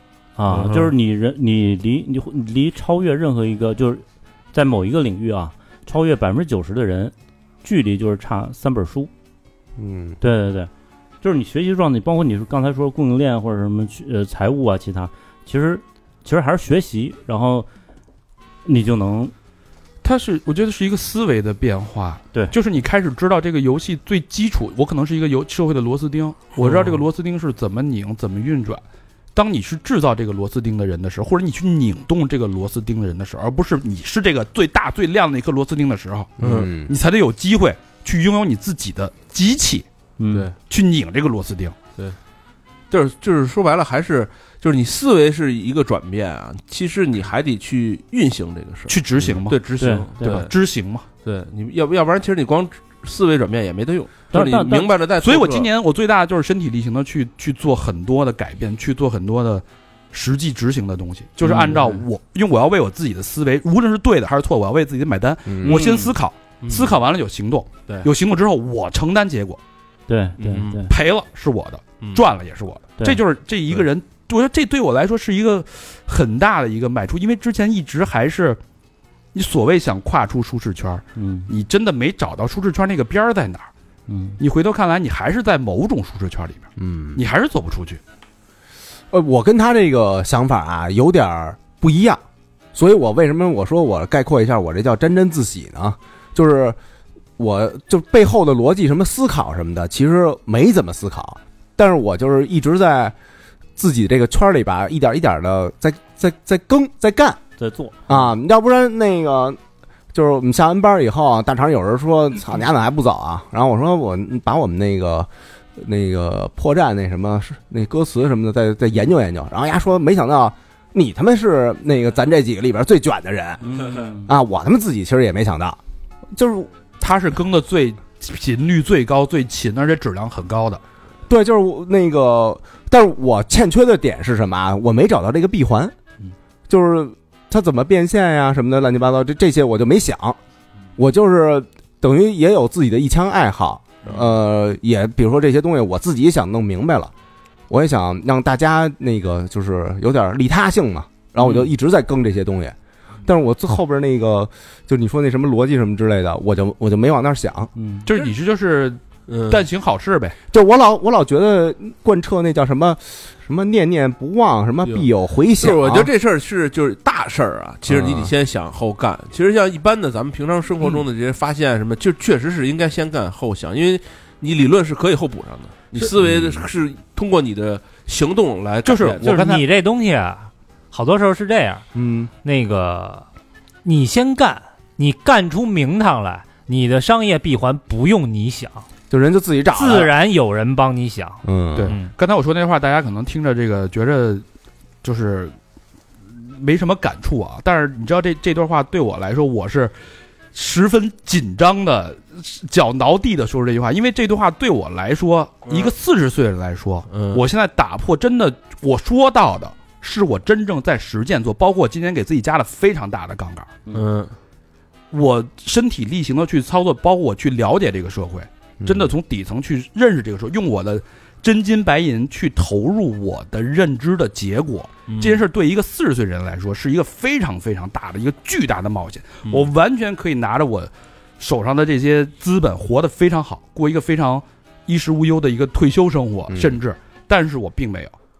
啊，就是你人你离你你离超越任何一个就是在某一个领域啊，超越百分之九十的人，距离就是差三本书。嗯，对对对，就是你学习状态，包括你说刚才说供应链或者什么呃财务啊，其他其实其实还是学习，然后你就能它是我觉得是一个思维的变化，对就是你开始知道这个游戏最基础，我可能是一个游社会的螺丝钉，我知道这个螺丝钉是怎么拧、怎么运转。当你是制造这个螺丝钉的人的时候，或者你去拧动这个螺丝钉的人的时候，而不是你是这个最大最亮的一颗螺丝钉的时候，嗯你才得有机会去拥有你自己的机器嗯对去拧这个螺丝钉。就是就是说白了，还是就是你思维是一个转变啊，其实你还得去运行这个事儿，去执行嘛，对执行，对吧吧？？执行嘛。对，你要不要不然，其实你光思维转变也没得用，就但是你但但明白了再 所做出来。以我今年我最大的就是身体力行的去去做很多的改变，去做很多的实际执行的东西，就是按照我，因为我要为我自己的思维，无论是对的还是错，我要为自己买单。嗯我先思考，嗯思考完了有行动，对有行动之后我承担结果，对对嗯对，赔了是我的，赚了也是我的，对这就是这一个人，我觉得这对我来说是一个很大的一个迈出，因为之前一直还是。你所谓想跨出舒适圈，嗯你真的没找到舒适圈那个边儿在哪儿。嗯你回头看来，你还是在某种舒适圈里边，嗯，你还是走不出去。呃，我跟他这个想法啊有点儿不一样，所以我为什么我说我概括一下，我这叫沾沾自喜呢？就是我就背后的逻辑什么思考什么的，其实没怎么思考，但是我就是一直在自己这个圈儿里吧，一点一点的在在在更在干在做啊，要不然那个。就是我们下完班以后啊，大厂有人说：“操，你丫怎么还不走啊？”然后我说：“我把我们那个那个破绽那什么是那歌词什么的，再再研究研究。然后丫说，没想到你他妈是那个咱这几个里边最卷的人嗯啊！我他妈自己其实也没想到，就是它是更的最频率最高、最勤，而且质量很高的。对，就是我那个，但是我欠缺的点是什么啊？我没找到这个闭环嗯，就是它怎么变现呀什么的乱七八糟，这这些我就没想，我就是等于也有自己的一腔爱好，呃，也比如说这些东西我自己想弄明白了，我也想让大家那个就是有点利他性嘛，然后我就一直在更这些东西。但是我最后边那个，就你说那什么逻辑什么之类的，我就我就没往那儿想，嗯，就是你是就是嗯但行好事呗，就我老我老觉得贯彻那叫什么什么念念不忘，什么必有回就是响。啊我觉得这事儿是就是大事儿啊，其实嗯你得先想后干。其实像一般的咱们平常生活中的这些发现什么，就确实是应该先干后想，因为你理论是可以后补上的，你思维是通过你的行动来改变的。就就是刚才你这东西啊，好多时候是这样，嗯那个你先干，你干出名堂来，你的商业闭环不用你想，就人就自己找的自，然有人帮你想。嗯，对嗯刚才我说那话，大家可能听着这个觉着就是没什么感触啊，但是你知道这这段话对我来说，我是十分紧张的，脚挠地的说出这句话，因为这句话对我来说，一个四十岁的人来说，嗯，我现在打破真的我说到的。是我真正在实践做，包括我今年给自己加了非常大的杠杆。嗯我身体力行的去操作，包括我去了解这个社会，真的从底层去认识这个社会，用我的真金白银去投入我的认知的结果。这件事对一个四十岁人来说，是一个非常非常大的一个巨大的冒险。嗯我完全可以拿着我手上的这些资本，活得非常好，过一个非常衣食无忧的一个退休生活，嗯甚至，但是我并没有。